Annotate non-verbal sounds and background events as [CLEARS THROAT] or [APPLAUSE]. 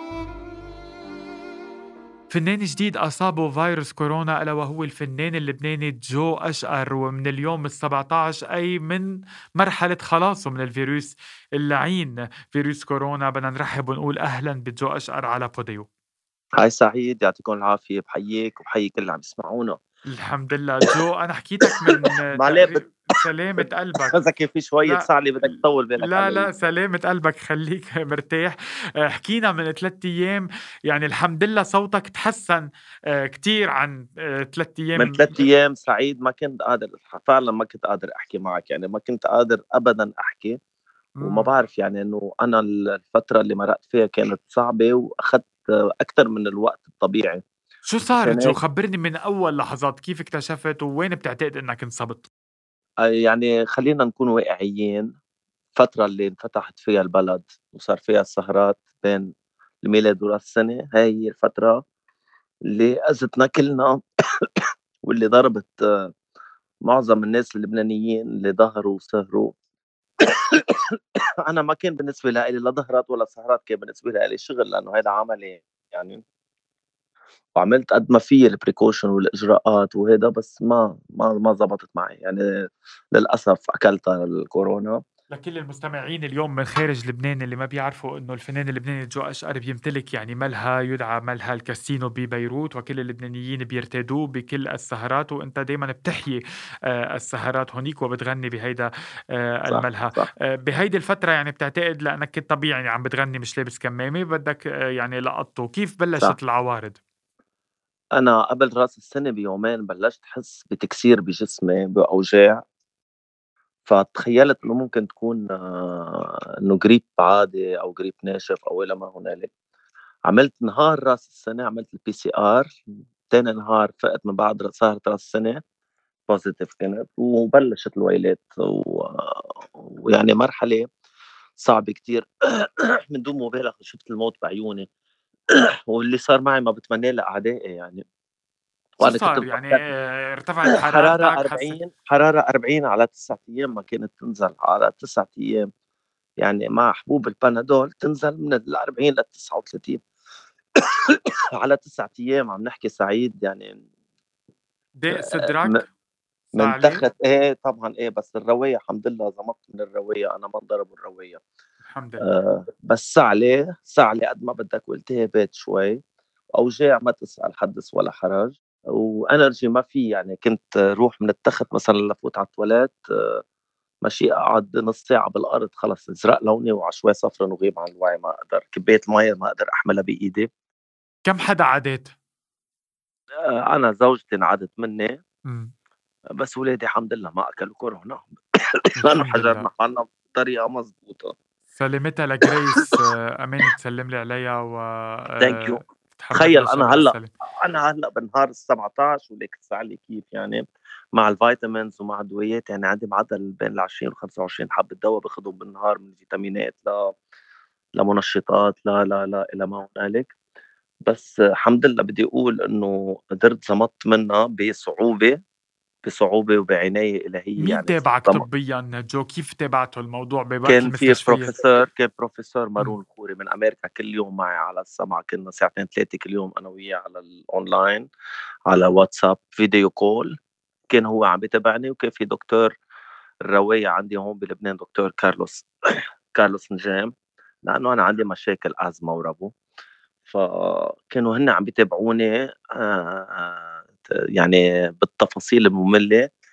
فنان جديد أصابه فيروس كورونا ألا وهو الفنان اللبناني جو أشقر. ومن اليوم ال 17 أي من مرحلة خلاصه من الفيروس اللعين فيروس كورونا. بدنا نرحب ونقول أهلا بجو أشقر على بوديو. هاي سعيد يعطيكم العافية. بحييك وبحيي كل اللي عم يسمعونا. الحمد لله. جو أنا حكيتك من [LAUGHS] معليه سلامة [LAUGHS] قلبك. قصدك في شوية صعلة بدك تطول بالك لا لا سلامة قلبك خليك [LAUGHS] مرتاح. آه، حكينا من ثلاث أيام يعني الحمد لله صوتك تحسن آه، كتير عن آه، ثلاث أيام من ثلاث أيام سعيد ما كنت قادر فعلا ما كنت قادر أحكي معك يعني ما كنت قادر أبدا أحكي. وما بعرف يعني إنه أنا الفترة اللي مرقت فيها كانت صعبة وأخذت أكثر من الوقت الطبيعي. شو صارت جو؟ خبرني من أول لحظات كيف اكتشفت؟ ووين بتعتقد إنك انصبت؟ يعني خلينا نكون واقعيين الفترة اللي انفتحت فيها البلد وصار فيها السهرات بين الميلاد وراس السنة هاي هي الفترة اللي أذتنا كلنا [COUGHS] واللي ضربت آه، معظم الناس اللبنانيين اللي ظهروا وسهروا. [COUGHS] أنا ما كان بالنسبة لي لا ظهرات ولا سهرات كان بالنسبة لي شغل لأنه هذا عملي يعني. وعملت قد ما في البريكوشن والإجراءات وهذا بس ما ما ما زبطت معي. يعني للأسف أكلتها الكورونا لكل المستمعين اليوم من خارج لبنان اللي ما بيعرفوا إنه الفنان اللبناني جو اشقر بيمتلك يعني ملهى يدعى ملهى الكاسينو ببيروت وكل اللبنانيين بيرتادوه بكل السهرات وأنت دائما بتحيي آه، السهرات هونيك وبتغني بهيدا آه، الملهى. آه، بهيدي الفترة يعني بتعتقد لأنك كنت طبيعي يعني عم بتغني مش لابس كمامة بدك يعني لقطته كيف بلشت صح. العوارض؟ أنا قبل رأس السنة بيومين بلشت أحس بتكسير بجسمي بأوجاع. فتخيلت إنه ممكن تكون آه، إنه جريب عادي أو جريب ناشف أو إلى ما هنالك. عملت نهار رأس السنة عملت البي سي آر تاني نهار فقت من بعد سهرة رأس السنة بوزيتيف كانت. وبلشت الويلات و... ويعني مرحلة صعبة كتير. [COUGHS] من دون مبالغة شفت الموت بعيوني. [COUGHS] واللي صار معي ما بتمناه لأعدائي يعني. وأنا صار يعني ارتفعت [COUGHS] حرارة 40 حرارة 40 على تسعة أيام ما كانت تنزل على تسعة أيام. يعني مع حبوب البانادول تنزل من ال 40 لل 39 [COUGHS] على تسعة أيام عم نحكي سعيد يعني. دق صدرك؟ من تحت إيه طبعا إيه بس الرويه الحمد لله زمطت من الرويه أنا ما انضرب الرويه الحمد لله. آه بس سعلي سعلي قد ما بدك والتهابات شوي اوجاع ما تسأل حدث ولا حرج وانرجي ما في يعني كنت روح من التخت مثلا لفوت على التواليت آه ماشي أقعد نص ساعة بالأرض خلص ازرق لوني وعشوائي صفرا وغيب عن الوعي ما أقدر. كبايه مي ما أقدر أحملها بإيدي. كم حدا عدت؟ آه أنا زوجتي انعدت مني. بس ولادي الحمد لله ما أكلوا كورونا [COUGHS] لأنه حجرنا حالنا بطريقة مضبوطة. سلامتها لجريس آه، أمان تسلم لي عليها و ثانك يو تخيل أنا هلأ أنا هلأ بالنهار ال 17 وليك تسالي كيف يعني مع الفيتامينز ومع الدويات يعني عندي معدل بين ال 20 و 25 حبه دواء باخذهم بالنهار من فيتامينات ل لمنشطات لا لا لا إلى ما هنالك. بس الحمد لله بدي أقول إنه قدرت زمطت منها بصعوبة. بصعوبة وبعناية إلهية مين يعني تابعك طبيا جو كيف تابعته الموضوع كان في بروفيسور كان بروفيسور مارون الخوري من أمريكا كل يوم معي على السمع كنا ساعتين ثلاثة كل يوم أنا وياه على الأونلاين على واتساب فيديو كول كان هو عم بيتابعني وكان في دكتور الرواية عندي هون بلبنان دكتور كارلوس [CLEARS THROAT] كارلوس نجام. لأنه أنا عندي مشاكل أزمة وربو. فكانوا هن عم بيتابعوني آآ آآ يعني بالتفاصيل المملة